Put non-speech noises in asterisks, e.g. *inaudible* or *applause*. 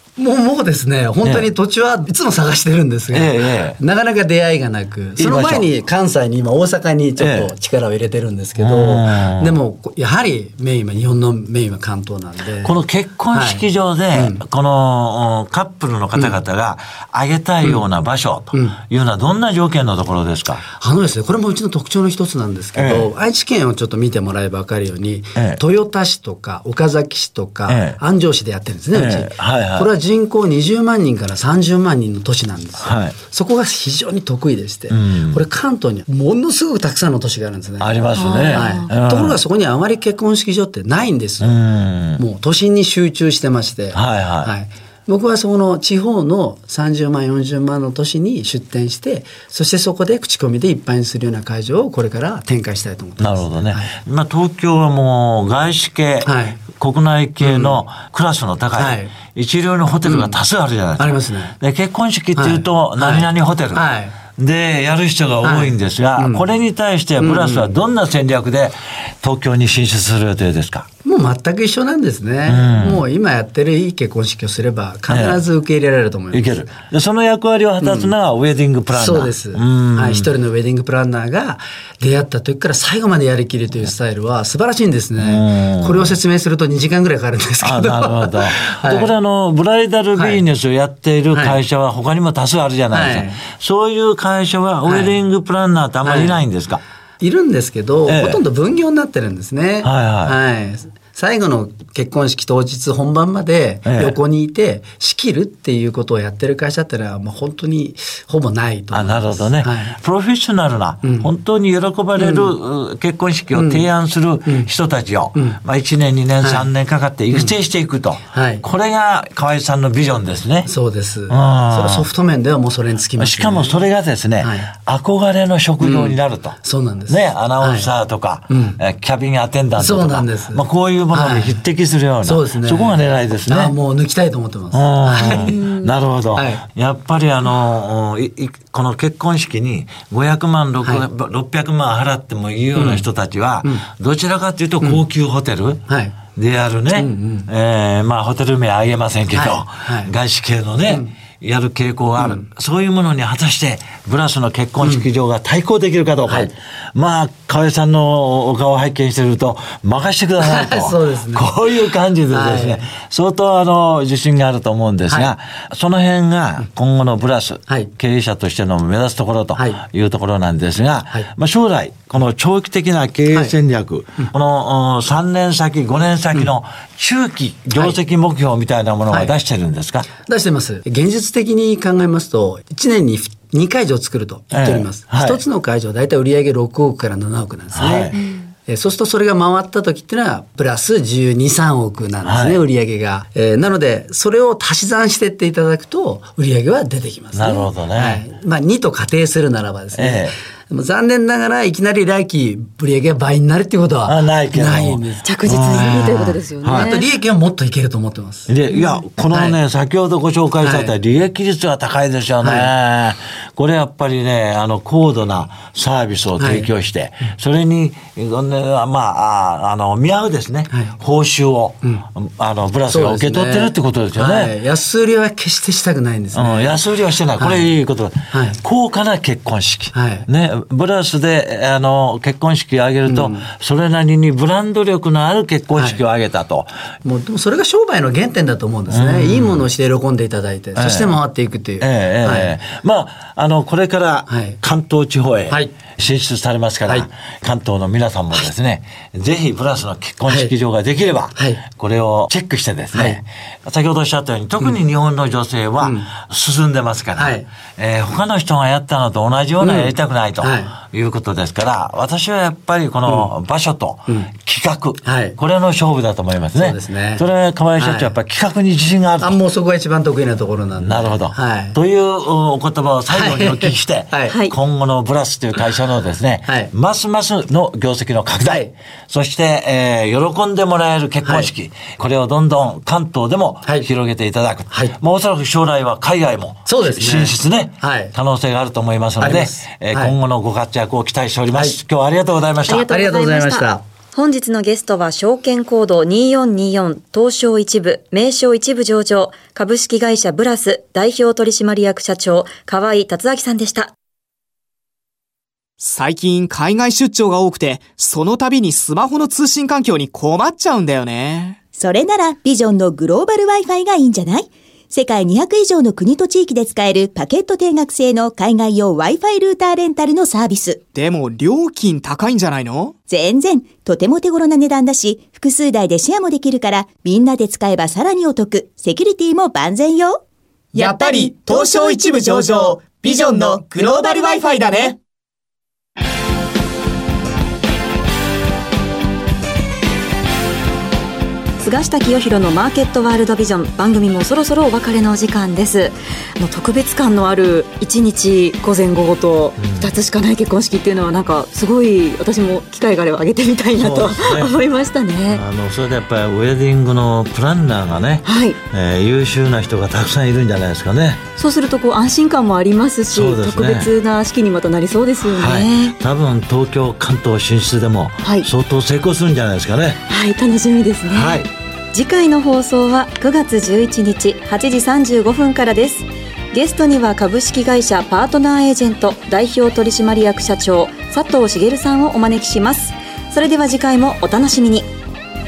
もう、もうですね、本当えにえ土地はいつも探してるんですが、ええええなかなか出会いがなく、その前に関西に今大阪にちょっえとえ力を入れてるんですけど、うんでも、こやはりメインは、日本のメインは関東なんで。この結婚式場で、はいうんこのうんカップルの方々が挙げたいような場所というのはどんな条件のところですか、あのですね、これもうちの特徴の一つなんですけど、ええ愛知県をちょっと見てもらえば分かるように、ええ豊田市とか岡崎市とか、ええ安城市でやってるんですね、うち、ええはいはいこれは人口20万人から30万人の都市なんですよ、はいそこが非常に得意でして、んこれ関東にはものすごくたくさんの都市があるんですね。ありますね。はいうんところがそこにあまり結婚式場ってないんですうよ。ん。もう都心に集中してまして、はいはい僕はそこの地方の30万40万の都市に出店してそしてそこで口コミでいっぱいにするような会場をこれから展開したいと思ってなまるす。ほどね。まあ東京はもう外資系、はい国内系のクラスの高い、はい一流のホテルが多数あるじゃないですか。ありますねで結婚式っていうと、はい何々ホテル。はいでやる人が多いんですが、はいうんこれに対してブラスはどんな戦略で東京に進出する予定ですか、もう全く一緒なんですね、うんもう今やってるいい結婚式をすれば必ず受け入れられると思います。いけるでその役割を果たすのがウェディングプランナー、そうです、んはい、一人のウェディングプランナーが出会った時から最後までやりきるというスタイルは素晴らしいんですねうんこれを説明すると2時間ぐらいかかるんですけあどなるほど。 *laughs* はいところあの、ブライダルビジネスをやっている会社は他にも多数あるじゃないですか。はいそういう会社はウはいェディングプランナーってあんまりいないんですか、いるんですけど、ええほとんど分業になってるんですね。、はい最後の結婚式当日本番までええ横にいて仕切るっていうことをやってる会社ってのはもう本当にほぼないと思あいまなす。るほどね、はいプロフェッショナルな、うん本当に喜ばれる、う結婚式を提案する人たちを、んまあ、1年2年はい3年かかって育成していくと、はいこれが河合さんのビジョンですね。そうです。それあはソフト面ではもうそれにつきます、しかもそれがですね、はい憧れの職業になると、そうなんです。ね、アナウンサーとか、はいうんえーキャビンアテンダントとか、そうなんですまあ、こういうものに匹敵するような、はいそうですねこが狙いですね。あもう抜きたいと思ってます。うんなるほど、はいやっぱりあの、いいこの結婚式に500万、六はい600万払ってもいいような人たちは、どちらかというと高級ホテル、はいであるね、えーまあホテル名あげませんけど、はいはい外資系のね、やる傾向がある、そういうものに果たしてブラスの結婚式場が対抗できるかどうか、まあ河合さんのお顔を拝見してると任してくださいと *laughs* そうですねこういう感じでですね、はい相当あの自信があると思うんですが、その辺が今後のブラス、はい経営者としての目指すところとはいいうところなんですが、はいまあ、将来この長期的な経営戦略、この3年先5年先の中期業績目標みたいなものははい出してるんですか、出してます。現実的に考えますと、1年に2会場作ると言っております。ええはい1つの会場、大体売上6億から7億なんですね。はいえーそうするとそれが回った時っていうのはプラス12、3億なんですね、は売上が、えーなので、それを足し算してっていただくと売上は出てきますなね。るほどねはいまあ2と仮定するならばですね。えでも残念ながらいきなり来期売上が倍になるっていうことはあないけどもないんです。着実にするということですよね。あと利益はもっといけると思ってます。で、いや、このね、先ほどご紹介されたはい利益率は高いですよね。これやっぱりね、あの、高度なサービスを提供して、それに、こんなまあ、ああの、見合うですね、はい報酬を、あの、ブラスが受け取ってるってことですよね。そうですはい安売りは決してしたくないんですね。うん、安売りはしてない。こはれいいいことだ。はい高価な結婚式。はいね、ブラスで、あの、結婚式を挙げると、それなりにブランド力のある結婚式を挙げたと。もうでもそれが商売の原点だと思うんですね。いいものをして喜んでいただいて、そして回っていくという。ええええはいええまあ、あの、これからはい関東地方へはい進出されますから、はい関東の皆さんもですね、ぜひブラスの結婚式場ができれば、はいこれをチェックしてですね、先ほどおっしゃったように、特に日本の女性は進んでますから、はいえー他の人がやったのと同じようなうんやりたくないとはいうことですから、私はやっぱりこの場所と企画、はいこれの勝負だと思いますね。そうですねそれは河合社長、やっぱり企画に自信があるとあもうそこが一番得意なところなんで。なるほど。はい。というお言葉を最後にお聞きして、 *laughs* はいはい今後のブラスという会社のですね、はいますますの業績の拡大、はいそして、えー喜んでもらえる結婚式、これをどんどん関東でもはい広げていただく。はいまあ、おそらく将来は海外もそうですね進出ね、はい可能性があると思いますのありでます、えーはい今後のご活躍を期待しております。はい今日はありがとうございました。ありがとうございました本日のゲストは証券コード2424東証一部名称一部上場株式会社ブラス代表取締役社長河合達明さんでした。最近海外出張が多くて、その度にスマホの通信環境に困っちゃうんだよね。それならビジョンのグローバル Wi-Fi がいいんじゃない世界200以上の国と地域で使えるパケット定額制の海外用 Wi-Fi ルーターレンタルのサービス。でも料金高いんじゃないの全然、とても手頃な値段だし、複数台でシェアもできるから、みんなで使えばさらにお得、セキュリティも万全よ。やっぱり、東証一部上場、ビジョンのグローバル Wi-Fi だね。菅下清弘のマーケットワールドビジョン番組もそろそろお別れのお時間ですあの特別感のある1日午前午後と2つしかない結婚式っていうのはなんかすごい私も機会があれば上げてみたいなそとうですね *laughs* 思いましたねあの、それでやっぱりウェディングのプランナーがね、はいえー優秀な人がたくさんいるんじゃないですかね。そうするとこう安心感もありますしそうですね特別な式にまたなりそうですよねはい、多分東京関東進出でもはい相当成功するんじゃないですかね。はい、楽しみですね、はい、次回の放送は9月11日8時35分からですゲストには株式会社パートナーエージェント代表取締役社長佐藤茂さんをお招きしますそれでは次回もお楽しみに